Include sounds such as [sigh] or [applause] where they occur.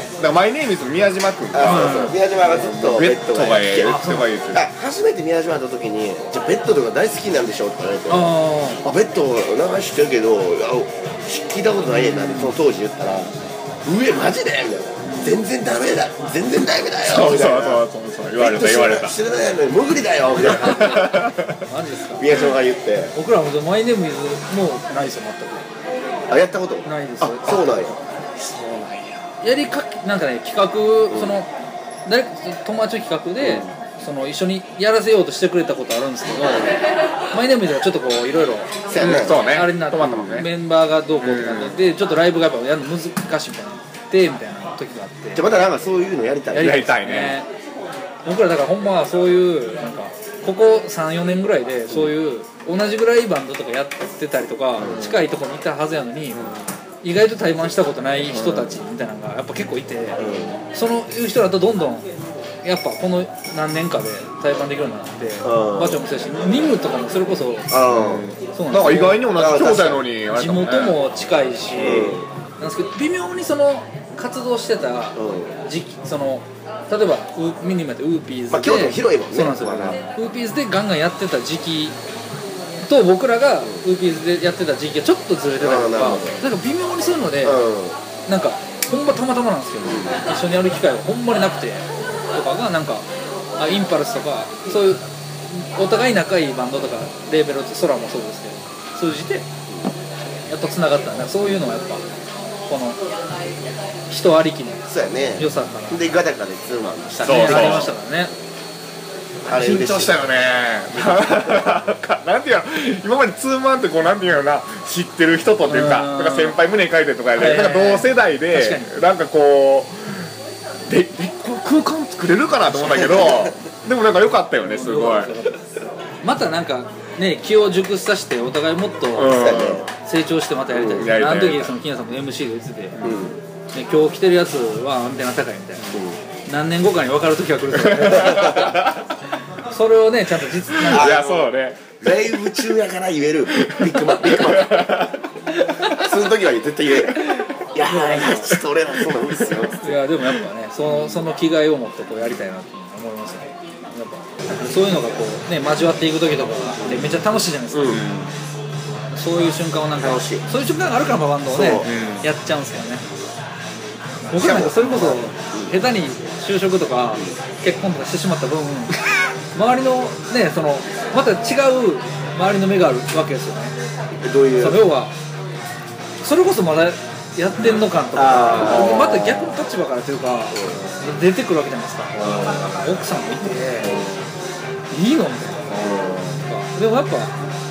だからマイネームイズ宮島君があそうそう。宮島がずっとベベッドがええベッドがいいですよあ初めて宮島会った時にじゃあベッドとか大好きなんでしょって言われて。ああベッド名前知ってるけどあ聞いたことないねんなってその当時言ったら「うえマジで?」みたいな「全然ダメだ。全然ダメだよ」そうそうみたいなそうそう。そう言われた言われた。知らないのに潜りだよ。みたいなあマジですか宮島が言って。僕らもマイネームイズもうないですよ全あやったこと？ないですあそうなんや。くや。りかけなんかね企画、その誰か友達の企画で、その一緒にやらせようとしてくれたことあるんですけどマイネームイズはちょっとこういろいろそうやね。あれになってメンバーがどうこうってなってでちょっとライブがやっぱやるの難しいみたいになってみたいな時があって。じゃあまたなんかそういうのやりたいやりたいね。僕らだからほんまはそういうなんかここ34年ぐらいでそういう同じぐらいバンドとかやってたりとか近いところにいたはずやのに意外と対バンしたことない人たちみたいなのがやっぱ結構いてそのいう人らとどんどんやっぱこの何年かで対バンできるようになってん。バチョもそうやし任務とかもそれこそあそうなんか意外に同じあ兄弟のに地元も近いしうなんですけど微妙にその活動してたうん。時期その例えばウミニマってウーピーズで、まあ京都広いもんね。そうなんですよ、ウーピーズでガンガンやってた時期と僕らがウーピーズでやってた時期がちょっとずれてたりとかなんか微妙にそういうので、うなんかほんまたまたまなんですけど、一緒にやる機会がほんまになくてとかがなんかあインパルスとかそういうお互い仲いいバンドとかレーベルって空もそうですけど通じてやっとつながったなんかそういうのはやっぱこの人ありきのんそうやね。良さから。でガタガタツーマンでしたそうそう。ありましたからね。緊張したよね。[laughs] なんていうの？今までツーマンってこうなんていうのな？知ってる人とっていうかうん。なんか先輩胸書いてとかで、はい。はいはいなんか同世代で確なんかこうででこの空間作れるかなと思ったけど [laughs] でもなんか良かったよねすごい、またなんかね気を熟させてお互いもっと成長してまたやりたいですやりたいあの時その金谷さんも MC で言ってて、ね、うん。今日来てるやつはアンテナ高いみたいな。何年後かに分かる時が来るから [laughs] それをねちゃんと実いやそうね。ライブ中やから言える。ビッグマンビッグマン。その時は絶対言えないいやいやちょっと俺らそうなんですよ。いやでもやっぱねそのその気概を持ってこうやりたいなと思いますねそういうのがこうね交わっていく時とかってめっちゃ楽しいじゃないですか、そういう瞬間をなんか楽しい。そういう瞬間があるからバンドをね、そう。やっちゃうんですよね。僕なんかそれこそ下手に就職とか結婚とかしてしまった分 [laughs] 周りのねそのまた違う周りの目があるわけですよね。どういう？要はそれこそまだやってんのかとかまた逆の立場からというか出てくるわけじゃないですか。奥さんもいていいのみたいな。でもやっぱ